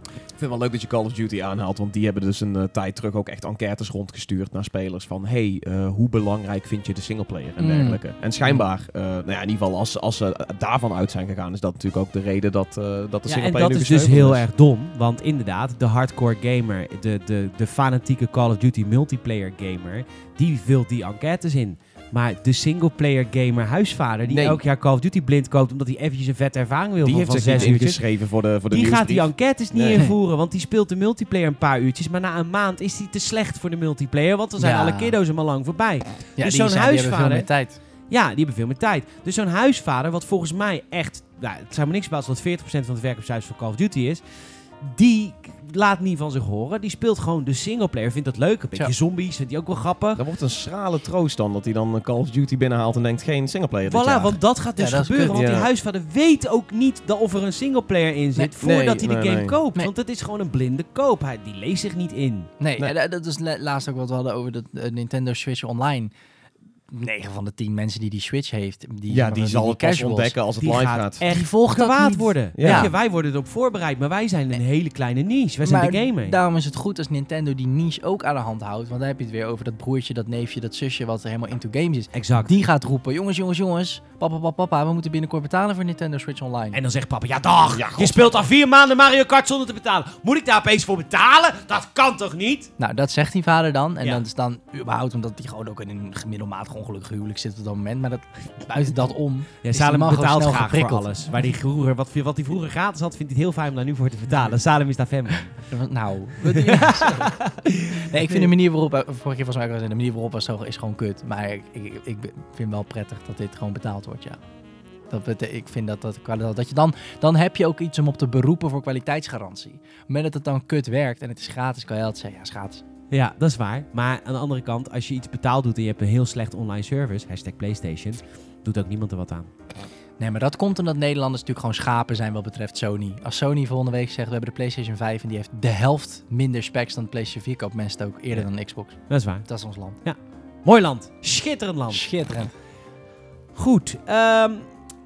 Ik vind het wel leuk dat je Call of Duty aanhaalt, want die hebben dus een eh, tijd terug ook echt enquêtes rondgestuurd naar spelers van hey, eh, hoe belangrijk vind je de singleplayer en Mm. dergelijke. En schijnbaar, eh, nou ja, in ieder geval als, als ze daarvan uit zijn gegaan, is dat natuurlijk ook de reden dat, dat de Ja, en singleplayer dat nu is dus heel erg dom. Want inderdaad, de hardcore gamer, de, de, de fanatieke Call of Duty multiplayer gamer, die vult die enquêtes in. Maar de singleplayer gamer huisvader, die Nee. elk jaar Call of Duty blind koopt omdat hij eventjes een vette ervaring wil Die van, heeft van zes uurtjes. ingeschreven voor de, voor de Die gaat die enquêtes niet Nee. invoeren, want die speelt de multiplayer een paar uurtjes. Maar na een maand is die te slecht voor de multiplayer, want dan zijn Ja. alle kiddo's hem al lang voorbij. Ja, Dus die zo'n zijn- die hebben veel huisvader- meer tijd. Ja, die hebben veel meer tijd. Dus zo'n huisvader, wat volgens mij echt... Nou, het zou me niks verbazen dat 40% van het verkoopshuis van Call of Duty is. Die laat niet van zich horen. Die speelt gewoon de singleplayer. Vindt dat leuk. Een beetje Ja. zombies, vindt hij ook wel grappig. Dat wordt een schrale troost dan, dat hij dan Call of Duty binnenhaalt en denkt geen singleplayer dit Voilà, jaar. want dat gaat Ja, dus dat gebeuren. Want die huisvader weet ook niet dat of er een singleplayer in zit... Nee. voordat Nee, hij de nee, game nee. koopt. Nee. Want het is gewoon een blinde koop. Hij, die leest zich niet in. Nee, Nee. en dat is la- laatst ook wat we hadden over de eh, Nintendo Switch Online. 9 van de 10 mensen die die Switch heeft, die, ja, die zal het pas ontdekken als het Die live gaat gaat. echt Die volgt kwaad worden. Ja. Weet je, wij worden erop voorbereid, maar wij zijn een hele kleine niche. Wij zijn Maar de gamer. Daarom is het goed als Nintendo die niche ook aan de hand houdt. Want dan heb je het weer over dat broertje, dat neefje, dat zusje wat er helemaal into games is. Exact. Die gaat roepen, jongens, jongens, jongens, papa, papa, papa, we moeten binnenkort betalen voor Nintendo Switch Online. En dan zegt papa, ja dag, Ja, je speelt al vier maanden Mario Kart zonder te betalen. Moet ik daar opeens voor betalen? Dat kan toch niet? Nou, dat zegt die vader dan. En Ja. dan is dan überhaupt omdat hij gewoon ook in een gemiddelmatig ongelukkig huwelijk zit op dat moment. Maar dat, buiten dat om. Ja, Salem die betaalt graag voor alles. Waar die vroeger, wat, wat hij vroeger gratis had, vindt hij het heel fijn om daar nu voor te betalen. Salem is daar fan van. Nou, nee, ik vind de manier waarop, eh, vorige keer volgens mij de manier waarop was zo is gewoon kut. Maar ik, ik, ik vind wel prettig dat dit gewoon betaald wordt, ja. Dat ik vind dat dat kwaliteit, dat je dan, dan heb je ook iets om op te beroepen voor kwaliteitsgarantie. Op het moment dat het dan kut werkt en het is gratis, kan je altijd zeggen, ja, is gratis. Ja, dat is waar. Maar aan de andere kant, als je iets betaald doet en je hebt een heel slecht online service, hashtag Playstation, doet ook niemand er wat aan. Nee, maar dat komt omdat Nederlanders natuurlijk gewoon schapen zijn wat betreft Sony. Als Sony volgende week zegt, we hebben de PlayStation 5 en die heeft de helft minder specs dan de PlayStation 4, koopt mensen het ook eerder Ja. dan Xbox. Dat is waar. Dat is ons land. Mooi land. Schitterend land. Schitterend. Goed. ehm